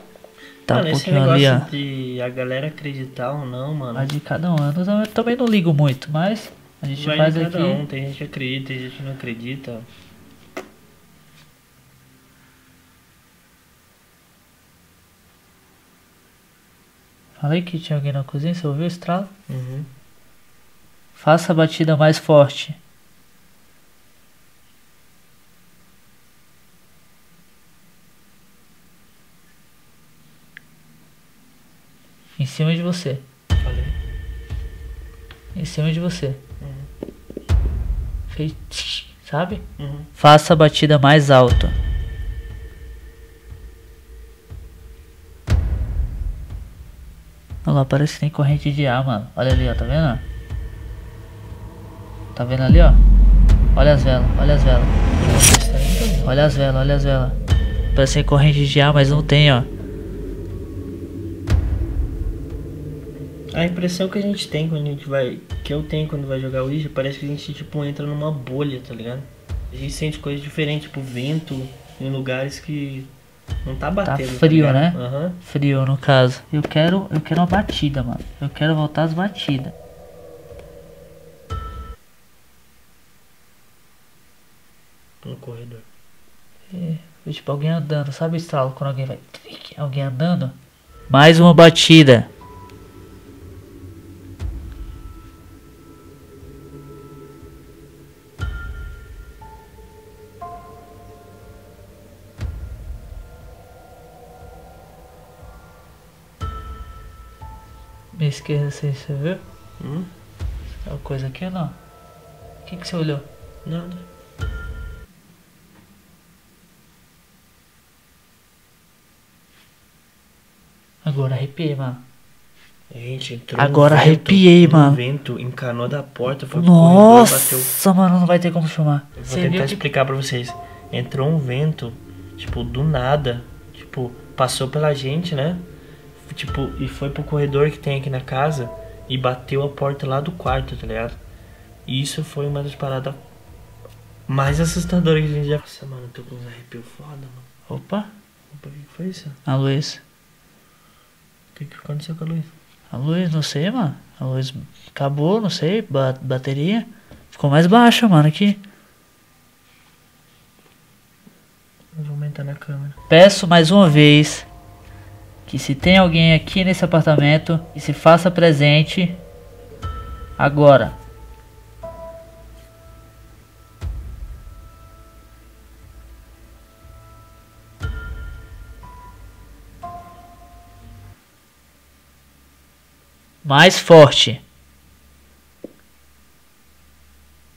Tá mano, um esse pouquinho ali, ó. de a galera acreditar ou não, mano. A de cada um. Eu também- eu não ligo muito, mas a gente vai faz de aqui. um. Tem gente que acredita, tem gente que não acredita. Falei que tinha alguém na cozinha, você ouviu o estralo? Uhum. Faça a batida mais forte. Em cima de você. Falei. Em cima de você. Fez. Sabe? Uhum. Faça a batida mais alta. Olha parece que tem corrente de ar, mano. Olha ali, ó, tá vendo? Tá vendo ali, ó? Olha as velas, olha as velas. Olha as velas, olha as velas. Parece que tem corrente de ar, mas não tem, ó. A impressão que a gente tem quando a gente vai. Que eu tenho quando vai jogar Ouija, parece que a gente tipo entra numa bolha, tá ligado? A gente sente coisas diferentes, tipo vento em lugares que não tá Tá batendo. frio, ligado? né? Aham. Frio, no caso. Eu quero, eu quero uma batida, mano. Eu quero voltar as batidas. No corredor. É, tipo, alguém andando. Sabe o estralo quando alguém vai... Alguém andando? Mais uma batida. Esquerda, você, você viu? Hum? É uma coisa aqui ou não? O que, que você olhou? Nada. Agora arrepiei, mano. Gente entrou Agora um vento, arrepiei, um mano. vento encanou da porta, foi pro corredor, bateu. Nossa, mano, não vai ter como filmar. Eu Vou Você tentar viu que explicar pra vocês. Entrou um vento, tipo, do nada. Tipo, passou pela gente, né? Tipo, e foi pro corredor que tem aqui na casa e bateu a porta lá do quarto, tá ligado? E isso foi uma das paradas mais assustadoras que a gente já. Nossa, mano, tô com uns arrepios foda, mano. Opa, Opa, o que foi isso? a luz. O que, que aconteceu com a luz? A luz, não sei, mano. A luz acabou, não sei. Ba bateria. Ficou mais baixa, mano, aqui. Vou aumentar na câmera. Peço mais uma vez que se tem alguém aqui nesse apartamento, que se faça presente agora. Mais forte.